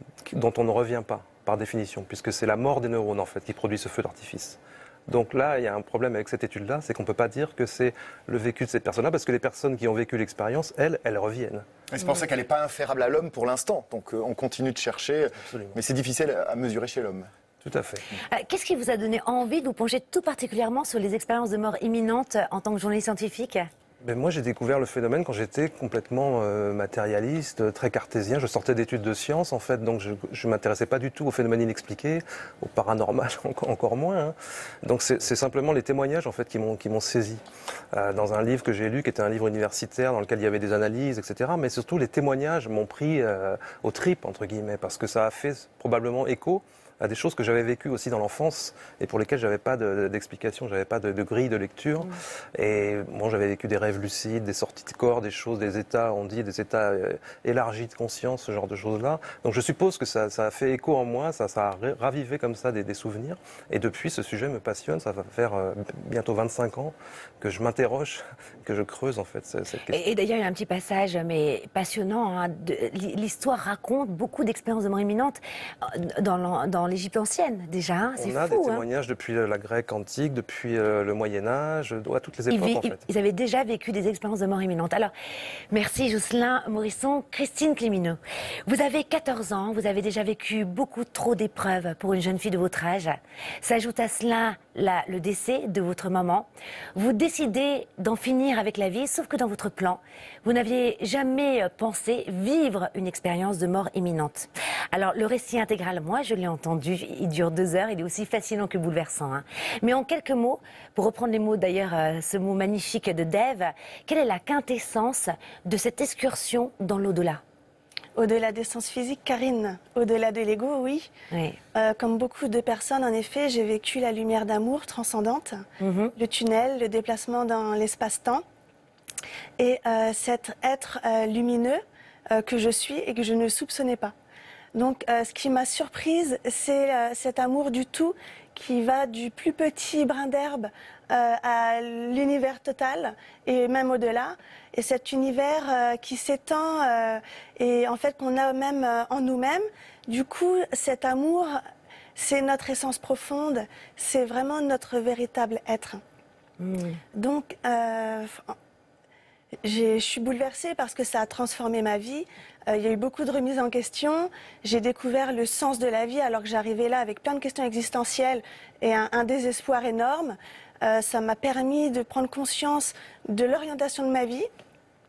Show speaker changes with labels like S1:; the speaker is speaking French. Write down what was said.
S1: dont on ne revient pas, par définition, puisque c'est la mort des neurones, en fait, qui produit ce feu d'artifice. Donc là, il y a un problème avec cette étude-là, c'est qu'on ne peut pas dire que c'est le vécu de cette personne-là, parce que les personnes qui ont vécu l'expérience, elles, elles reviennent.
S2: Et c'est pour ça qu'elle n'est pas inférable à l'homme pour l'instant. Donc euh, on continue de chercher.
S1: Absolument.
S2: Mais c'est difficile à mesurer chez l'homme.
S1: Tout à fait.
S3: Euh, Qu'est-ce qui vous a donné envie de vous pencher tout particulièrement sur les expériences de mort imminente en tant que journaliste scientifique?
S1: Ben, moi, j'ai découvert le phénomène quand j'étais complètement euh, matérialiste, euh, très cartésien. Je sortais d'études de sciences, en fait, donc je ne m'intéressais pas du tout au phénomène inexpliqué, au paranormal encore, moins. hein. Donc c'est simplement les témoignages, en fait, qui m'ont saisi. Euh, dans un livre que j'ai lu, qui était un livre universitaire, dans lequel il y avait des analyses, etc. Mais surtout, les témoignages m'ont pris euh, aux tripes, entre guillemets, parce que ça a fait probablement écho à des choses que j'avais vécues aussi dans l'enfance et pour lesquelles j'avais pas de- d'explication, j'avais pas de, de grille de lecture. Et bon, j'avais vécu des rêves lucides, des sorties de corps, des choses, des états, on dit, des états euh, élargis de conscience, ce genre de choses-là. Donc je suppose que ça, ça a fait écho en moi, ça, ça a ra- ravivé comme ça des, des souvenirs. Et depuis, ce sujet me passionne. Ça va faire euh, bientôt 25 ans que je m'interroge, que je creuse en fait cette cette question.
S3: Et, et d'ailleurs, il y a un petit passage, mais passionnant. hein, de- L'histoire raconte beaucoup d'expériences de mort imminente euh, dans dans l'Égypte ancienne, déjà. hein, C'est
S1: On a
S3: fou.
S1: des
S3: hein.
S1: témoignages depuis la Grèce antique, depuis euh, le Moyen Âge, à toutes les époques
S3: vi-
S1: en fait.
S3: ils avaient déjà vécu des expériences de mort imminente. Alors, merci Jocelyn Morisson, Christine Clémineau. Vous avez 14 ans, vous avez déjà vécu beaucoup trop d'épreuves pour une jeune fille de votre âge. S'ajoute à cela la- le décès de votre maman. Vous décidez d'en finir avec la vie, sauf que dans votre plan, vous n'aviez jamais euh, pensé vivre une expérience de mort imminente. Alors, le récit intégral, moi, je l'ai entendu, il dure deux heures, il est aussi fascinant que bouleversant. hein. Mais en quelques mots, pour reprendre les mots d'ailleurs, euh, ce mot magnifique de Dave, quelle est la quintessence de cette excursion dans l'au-delà?
S4: Au-delà des sens physiques, Karine, au-delà de l'ego, oui.
S3: Oui.
S4: Euh, comme beaucoup de personnes, en effet, j'ai vécu la lumière d'amour transcendante,
S3: Mhm.
S4: le tunnel, le déplacement dans l'espace-temps. Et euh, cet être euh, lumineux que je suis et que je ne soupçonnais pas. Donc, euh, ce qui m'a surprise, c'est euh, cet amour du tout qui va du plus petit brin d'herbe euh, à l'univers total et même au-delà. Et cet univers qui s'étend et en fait qu'on a même en nous-mêmes. Du coup, cet amour, c'est notre essence profonde, c'est vraiment notre véritable être. Donc, euh, j'ai- je suis bouleversée parce que ça a transformé ma vie. Euh, il y a eu beaucoup de remises en question. J'ai découvert le sens de la vie alors que j'arrivais là avec plein de questions existentielles et un, désespoir énorme. Euh, ça m'a permis de prendre conscience de l'orientation de ma vie.